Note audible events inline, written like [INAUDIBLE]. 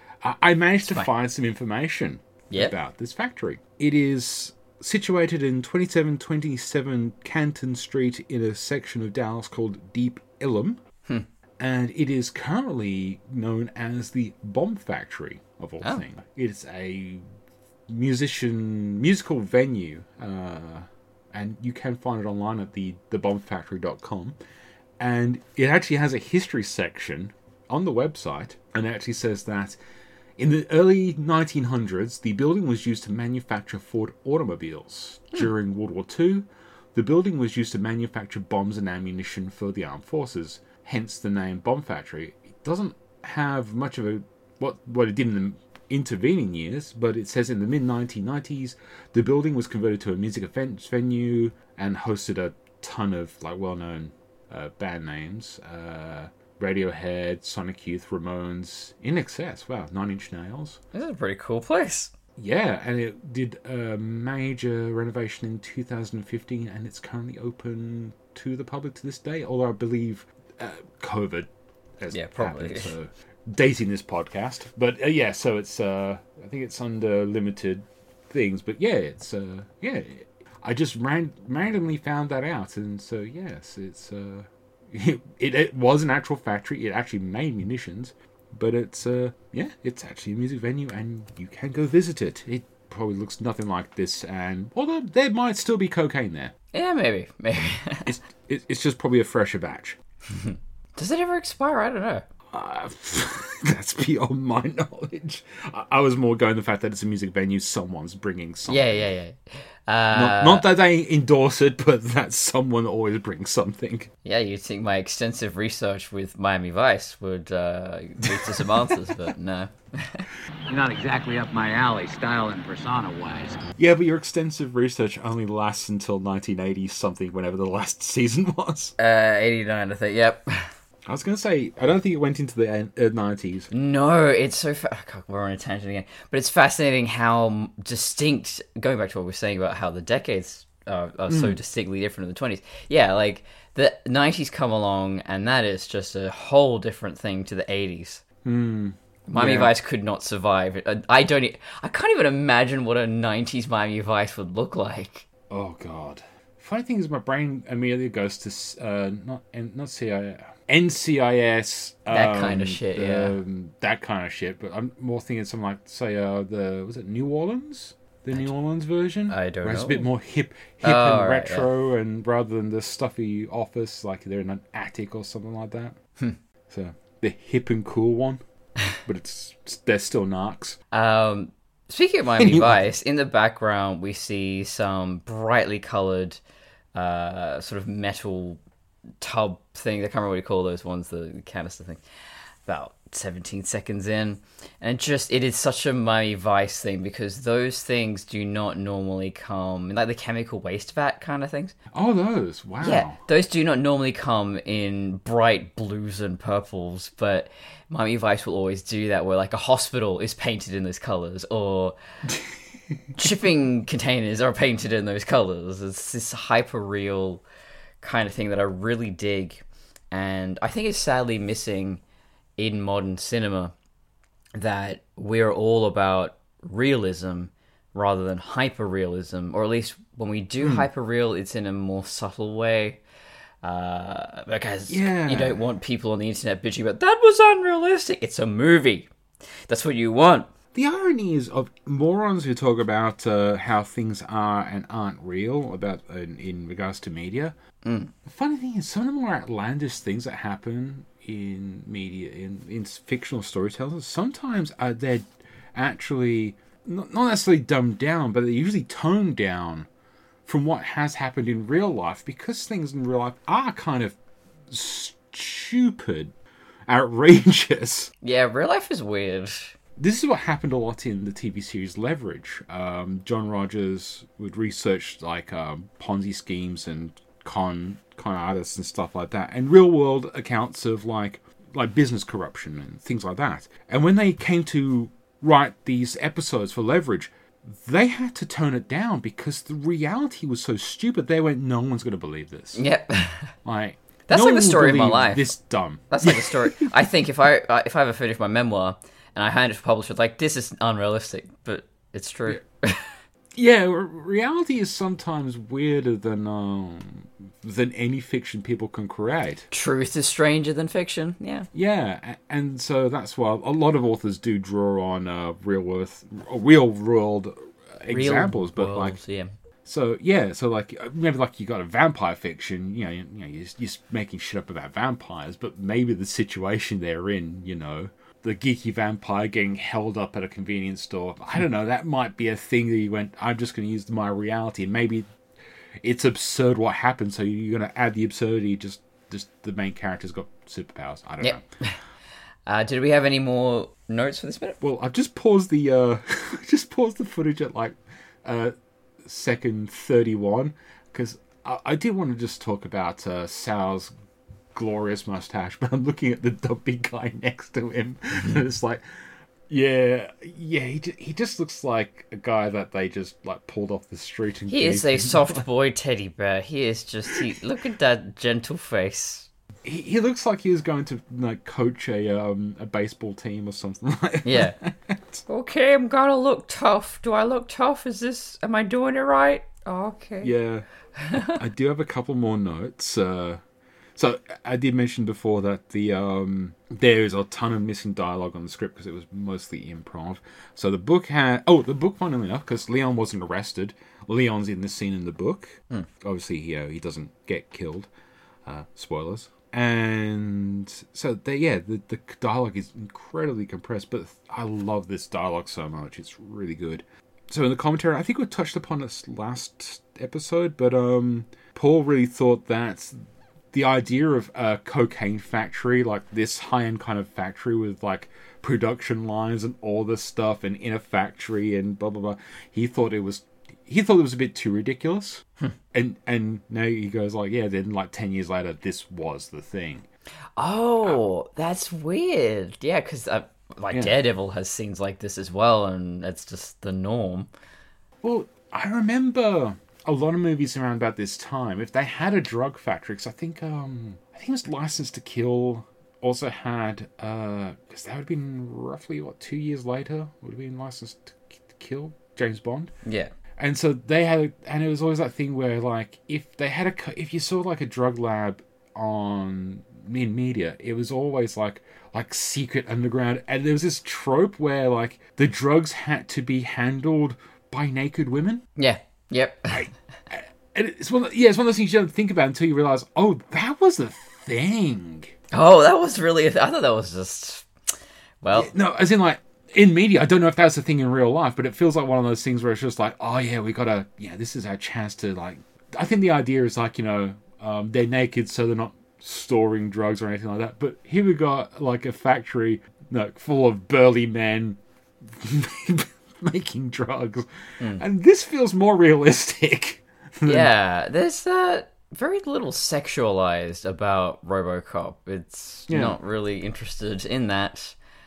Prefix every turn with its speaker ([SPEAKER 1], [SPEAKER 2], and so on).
[SPEAKER 1] I, managed to
[SPEAKER 2] fine.
[SPEAKER 1] find some information
[SPEAKER 2] Yep.
[SPEAKER 1] about this factory. It is situated in 2727 Canton Street in a section of Dallas called Deep Ellum, and it is currently known as the Bomb Factory of all
[SPEAKER 2] Oh.
[SPEAKER 1] things. It's a musician musical venue. Uh, and you can find it online at the thebombfactory.com and it actually has a history section on the website and it actually says that in the early 1900s the building was used to manufacture ford automobiles. During world war ii the building was used to manufacture bombs and ammunition for the armed forces hence the name bomb factory. It doesn't have much of a what what it did in the intervening years, but it says in the mid 1990s the building was converted to a music events venue and hosted a ton of like well-known uh, band names, uh, Radiohead, Sonic Youth, Ramones, INXS. Wow, Nine Inch Nails.
[SPEAKER 2] This is a pretty cool place.
[SPEAKER 1] Yeah, and it did a major renovation in 2015, and it's currently open to the public to this day. Although I believe uh, COVID has
[SPEAKER 2] Yeah, probably.
[SPEAKER 1] happened, so dating this podcast, but uh, yeah, so it's uh, I think it's under limited things, but yeah, it's uh, yeah. I just ran- randomly found that out, and so yes, it's uh, [LAUGHS] it, it was an actual factory. It actually made munitions, but it's uh, yeah, it's actually a music venue, and you can go visit it. It probably looks nothing like this, and although there might still be cocaine there,
[SPEAKER 2] Yeah, maybe, maybe. [LAUGHS]
[SPEAKER 1] it's it, it's just probably a fresher batch.
[SPEAKER 2] Does it ever expire? I don't know.
[SPEAKER 1] Uh, [LAUGHS] that's beyond my knowledge. I, I was more going the fact that it's a music venue. Someone's bringing something.
[SPEAKER 2] Yeah, yeah, yeah. Uh,
[SPEAKER 1] Not, not that they endorse it, but that someone always brings something.
[SPEAKER 2] Yeah, you'd think my extensive research with Miami Vice would uh, lead to some answers, but no.
[SPEAKER 3] You're [LAUGHS] not exactly up my alley, style and persona wise.
[SPEAKER 1] Yeah, but your extensive research only lasts until 1980 something, whenever the last [LAUGHS] season was.
[SPEAKER 2] Uh, 89, I think, yep.
[SPEAKER 1] I was going to say, I don't think it went into the uh, 90s.
[SPEAKER 2] No, it's so. Fa- oh, we're on a tangent again. But it's fascinating how distinct, going back to what we are saying about how the decades are, are so distinctly different in the 20s. Yeah, like the 90s come along, and that is just a whole different thing to the 80s. Miami
[SPEAKER 1] Yeah.
[SPEAKER 2] Vice could not survive. I- I don't. e- I can't even imagine what a '90s Miami Vice would look like.
[SPEAKER 1] Oh god. Funny thing is, my brain immediately goes to uh, not not CIS, NCIS,
[SPEAKER 2] That
[SPEAKER 1] um,
[SPEAKER 2] kind of shit, yeah.
[SPEAKER 1] um, that kind of shit. But I'm more thinking something like, say, uh, the was it New Orleans, the New Orleans version?
[SPEAKER 2] I don't
[SPEAKER 1] where It's a bit more hip, hip
[SPEAKER 2] Oh,
[SPEAKER 1] and
[SPEAKER 2] right,
[SPEAKER 1] retro, and rather than the stuffy office, like they're in an attic or something like that.
[SPEAKER 2] Hmm.
[SPEAKER 1] So the hip and cool one, [LAUGHS] but it's they're still narcs.
[SPEAKER 2] Um, speaking of Miami
[SPEAKER 1] You-
[SPEAKER 2] Vice, in the background we see some brightly colored, uh, sort of metal tub thing. I can't remember what you call those ones, the canister thing. About 17 seconds in, and just it is such a Miami Vice thing because those things do not normally come like the chemical waste vat kind of things.
[SPEAKER 1] Oh, those! Wow.
[SPEAKER 2] Yeah, those do not normally come in bright blues and purples, but Miami Vice will always do that, where like a hospital is painted in those colors, or [LAUGHS] shipping containers are painted in those colors. It's this hyper real kind of thing that I really dig, and I think is sadly missing in modern cinema. That we're all about realism rather than hyper realism, or at least when we do hyper real, it's in a more subtle way. Uh, because
[SPEAKER 1] Yeah.
[SPEAKER 2] you don't want people on the internet bitching about that was unrealistic. It's a movie. That's what you want.
[SPEAKER 1] The irony is of morons who talk about uh, how things are and aren't real about in, in regards to media.
[SPEAKER 2] Mm.
[SPEAKER 1] The funny thing is, some of the more outlandish things that happen in media, in, in fictional storytellers, sometimes are they're actually not, not necessarily dumbed down, but they're usually toned down from what has happened in real life because things in real life are kind of stupid, outrageous
[SPEAKER 2] Yeah, real life is weird.
[SPEAKER 1] This is what happened a lot in the TV series Leverage. Um, John Rogers would research like um, Ponzi schemes and con con artists and stuff like that, and real world accounts of like like business corruption and things like that. And when they came to write these episodes for Leverage, they had to tone it down because the reality was so stupid. They went, "No one's going to believe this."
[SPEAKER 2] Yep. [LAUGHS]
[SPEAKER 1] Like
[SPEAKER 2] That's
[SPEAKER 1] no
[SPEAKER 2] like the story of my life.
[SPEAKER 1] This dumb.
[SPEAKER 2] That's like a story. [LAUGHS] I think if I uh, if I ever finish my memoir and I hand it to publishers like this is unrealistic, but it's true.
[SPEAKER 1] Yeah, re- reality is sometimes weirder than um, than any fiction people can create.
[SPEAKER 2] Truth is stranger than fiction. Yeah.
[SPEAKER 1] Yeah, and so that's why a lot of authors do draw on uh, real worth, real world
[SPEAKER 2] Real
[SPEAKER 1] examples. but like,
[SPEAKER 2] yeah.
[SPEAKER 1] so yeah, so like uh, maybe like you got a vampire fiction, you know, you, you know, you're, you're just making shit up about vampires, but maybe the situation they're in, you know, the geeky vampire getting held up at a convenience store. I don't know. That might be a thing that you went. I'm just going to use my reality, and maybe it's absurd what happened. So you're going to add the absurdity. Just, just the main character's got superpowers. I don't know.
[SPEAKER 2] Yep. [LAUGHS] Uh, did we have any more notes for this minute?
[SPEAKER 1] Well, I've just paused the uh [LAUGHS] just paused the footage at like uh second 31 because I, I did want to just talk about uh Sal's glorious mustache, but I'm looking at the dumpy guy [LAUGHS] next to him and it's like yeah, yeah, he just, he just looks like a guy that they just like pulled off the street and
[SPEAKER 2] He is a
[SPEAKER 1] him-
[SPEAKER 2] soft [LAUGHS] boy teddy bear. He is just. He, look at that gentle face.
[SPEAKER 1] He, he looks like he was going to like coach a um a baseball team or something [LAUGHS] like
[SPEAKER 2] Yeah. okay, I'm gonna look tough. Do I look tough? Is this? Am I doing it right? Okay.
[SPEAKER 1] Yeah, I do have a couple more notes. Uh, so I did mention before that the um, there is a ton of missing dialogue on the script because it was mostly improv. So the book had oh the book funnily enough because Leon wasn't arrested. Leon's in the scene in the book. Obviously he uh, he doesn't get killed. Uh, spoilers. And so they, yeah, the, the dialogue is incredibly compressed, but I love this dialogue so much. It's really good so in the commentary, I think we touched upon this last episode, but um, Paul really thought that the idea of a cocaine factory, like this high-end kind of factory with like production lines and all this stuff, and in a factory and blah blah blah, he thought it was he thought it was a bit too ridiculous, and and now he goes like, yeah, then like ten years later, this was the thing.
[SPEAKER 2] Oh, that's weird. Yeah, because uh, like
[SPEAKER 1] Yeah.
[SPEAKER 2] Daredevil has scenes like this as well, and it's just the norm.
[SPEAKER 1] Well, I remember a lot of movies around about this time. If they had a drug factory, because I think um, I think it was License to Kill also had because that would have been roughly what two years later would have been licensed to kill James Bond.
[SPEAKER 2] Yeah.
[SPEAKER 1] And so they had, and it was always that thing where, like, if they had a, if you saw like a drug lab on in media, it was always like, like secret underground, and there was this trope where like the drugs had to be handled by naked women,
[SPEAKER 2] Yeah. Yep.
[SPEAKER 1] and it's one, of, yeah, it's one of those things you don't think about until you realize, oh, that was a thing.
[SPEAKER 2] oh, that was really. I thought that was just. Well,
[SPEAKER 1] No, as in like in media, I don't know if that's a thing in real life, but it feels like one of those things where it's just like, oh yeah, we gotta, yeah, this is our chance to like. I think the idea is like you know um, they're naked, so they're not storing drugs or anything like that. But here we got like a factory like full of burly men [LAUGHS] [LAUGHS] making drugs, and this feels more realistic. [LAUGHS]
[SPEAKER 2] yeah, there's uh, very little sexualized about RoboCop. It's
[SPEAKER 1] Yeah.
[SPEAKER 2] not really interested in that.